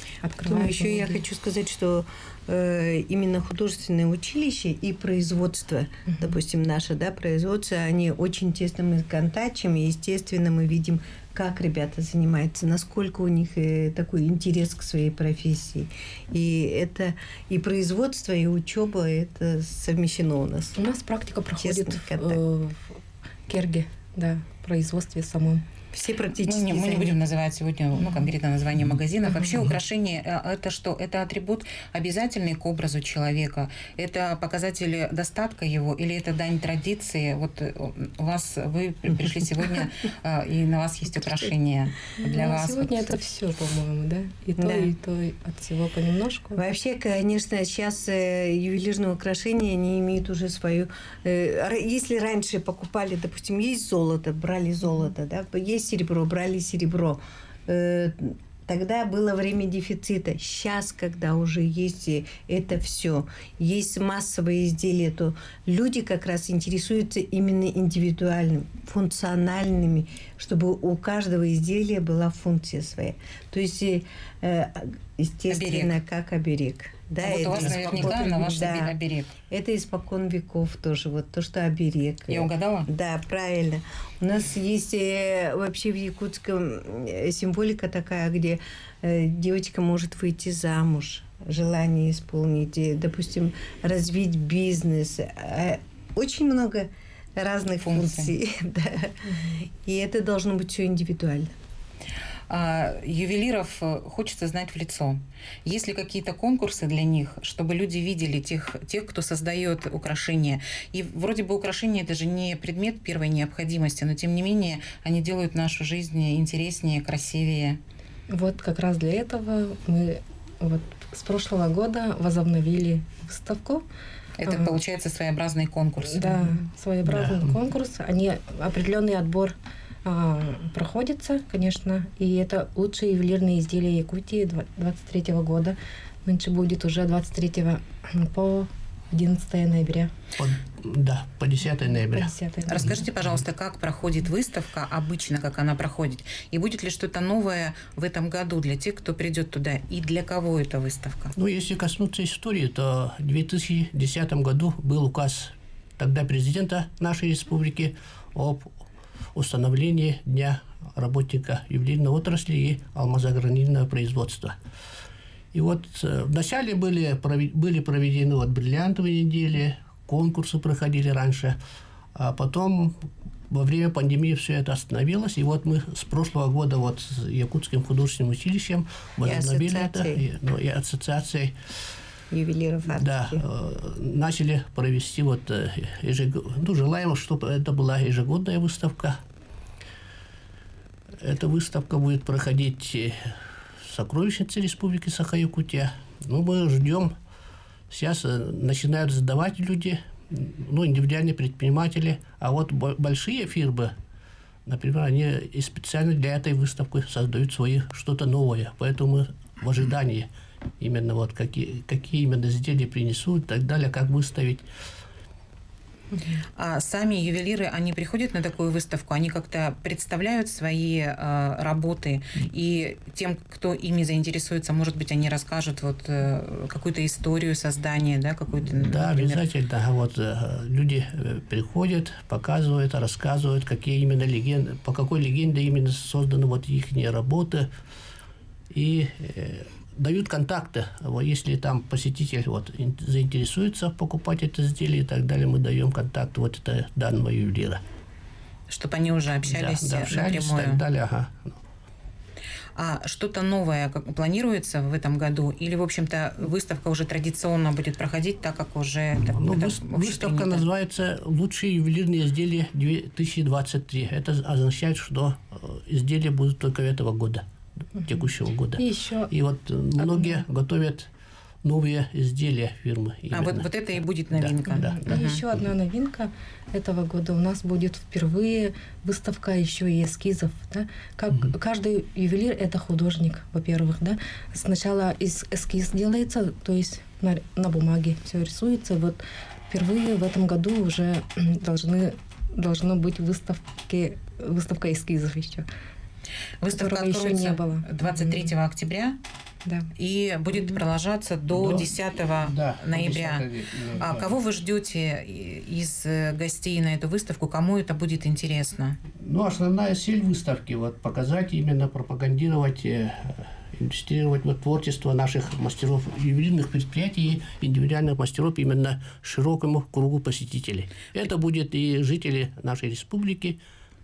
Ну, еще я хочу сказать, что Э, именно художественное училище и производство, uh-huh. допустим, наше да, производство, они очень тесно мы контачим, и, естественно, мы видим, как ребята занимаются, насколько у них э, такой интерес к своей профессии. И это и производство, и учеба это совмещено у нас. У нас практика проходит в, э, в Керге, да, производстве самом. Все практически. Мы не, мы не будем называть сегодня ну, конкретно название магазина. Вообще украшение э, это что? Это атрибут обязательный к образу человека. Это показатель достатка его или это дань традиции? Вот э, у вас вы пришли сегодня э, и на вас есть украшения для Ну, вас. Сегодня Вот. это все, по-моему, да? И то, Да. и то от всего понемножку. Вообще, конечно, сейчас ювелирные украшения, они имеют уже свою... если раньше покупали, допустим, есть золото, брали золото, да, есть серебро, брали серебро, э, тогда было время дефицита. Сейчас, когда уже есть это все, есть массовые изделия, то люди как раз интересуются именно индивидуальным, функциональными, чтобы у каждого изделия была функция своя. То есть, э, э, естественно, как оберег. Да, А вот у вас наверняка на ваш да, оберег. это испокон веков тоже, вот то, что оберег. Я угадала? Да, правильно. У нас есть э, вообще в якутском э, символика такая, где э, девочка может выйти замуж, желание исполнить, допустим, развить бизнес. Очень много разных Функций. функций. да. И это должно быть все индивидуально. А, ювелиров э, хочется знать в лицо. Есть ли какие-то конкурсы для них, чтобы люди видели тех, тех, кто создает украшения? И вроде бы украшения это же не предмет первой необходимости, но тем не менее они делают нашу жизнь интереснее, красивее. Вот как раз для этого мы вот с прошлого года возобновили выставку. Это получается своеобразный конкурс. Да, своеобразный Да. конкурс. Они определенный отбор проходится, конечно, и это лучшие ювелирные изделия Якутии 23 года. Нынче будет уже 23 по 11 ноября. По- да, по 10 По ноября. 10 ноября. Расскажите, пожалуйста, как проходит выставка обычно, как она проходит, и будет ли что-то новое в этом году для тех, кто придет туда, и для кого эта выставка? Ну, если коснуться истории, то в 2010 году был указ тогда президента нашей республики об установлении Дня работника ювелирной отрасли и алмазогранильного производства. И вот э, вначале были, были проведены вот бриллиантовые недели, конкурсы проходили раньше, а потом во время пандемии все это остановилось, и вот мы с прошлого года вот с Якутским художественным училищем возобновили это, ассоциацией. и, ну, и ассоциацией Ювелиров да, Арктики. э, начали провести вот э, ежег- ну, желаем, чтобы это была ежегодная выставка. Эта выставка будет проходить э, в сокровищнице Республики Саха-Якутия. Ну, мы ждем. Сейчас э, начинают сдавать люди, ну, индивидуальные предприниматели. А вот бо- большие фирмы, например, они и специально для этой выставки создают свои что-то новое. Поэтому мы в ожидании именно вот какие, какие именно изделия принесут и так далее, как выставить. А сами ювелиры, они приходят на такую выставку, они как-то представляют свои э, работы, и тем, кто ими заинтересуется, может быть, они расскажут вот э, какую-то историю создания, да, какую-то, Да, например, обязательно. Вот э, люди э, приходят, показывают, рассказывают, какие именно легенды, по какой легенде именно созданы вот их работы. И э, дают контакты. Вот если там посетитель вот, ин- заинтересуется покупать это изделие и так далее, мы даем контакт вот это данного ювелира. чтобы они уже общались да, да, э, общались и напрямую. так далее. Ага. А что-то новое как, планируется в этом году? Или, в общем-то, выставка уже традиционно будет проходить, так как уже это, Ну, это выставка называется «Лучшие ювелирные изделия 2023». Это означает, что э, изделия будут только этого года, текущего года. И еще И вот э, многие готовят новые изделия фирмы. А вот, именно. вот это и будет Да, новинка. да, да. И еще одна новинка этого года у нас будет впервые выставка еще и эскизов. Да? Как каждый ювелир это художник, во-первых, да. Сначала эс- эскиз делается, то есть на, на бумаге все рисуется. Вот впервые в этом году уже должны должно быть выставки выставка эскизов еще. Выставка которого еще откроется не было. 23 октября Да. и будет продолжаться до До- 10 Да, ноября. 10 А ноября. кого вы ждете из э, гостей на эту выставку? Кому это будет интересно? Ну, основная цель выставки вот показать именно пропагандировать, э, иллюстрировать вот творчество наших мастеров ювелирных предприятий и индивидуальных мастеров именно широкому кругу посетителей. Это будет и жители нашей республики,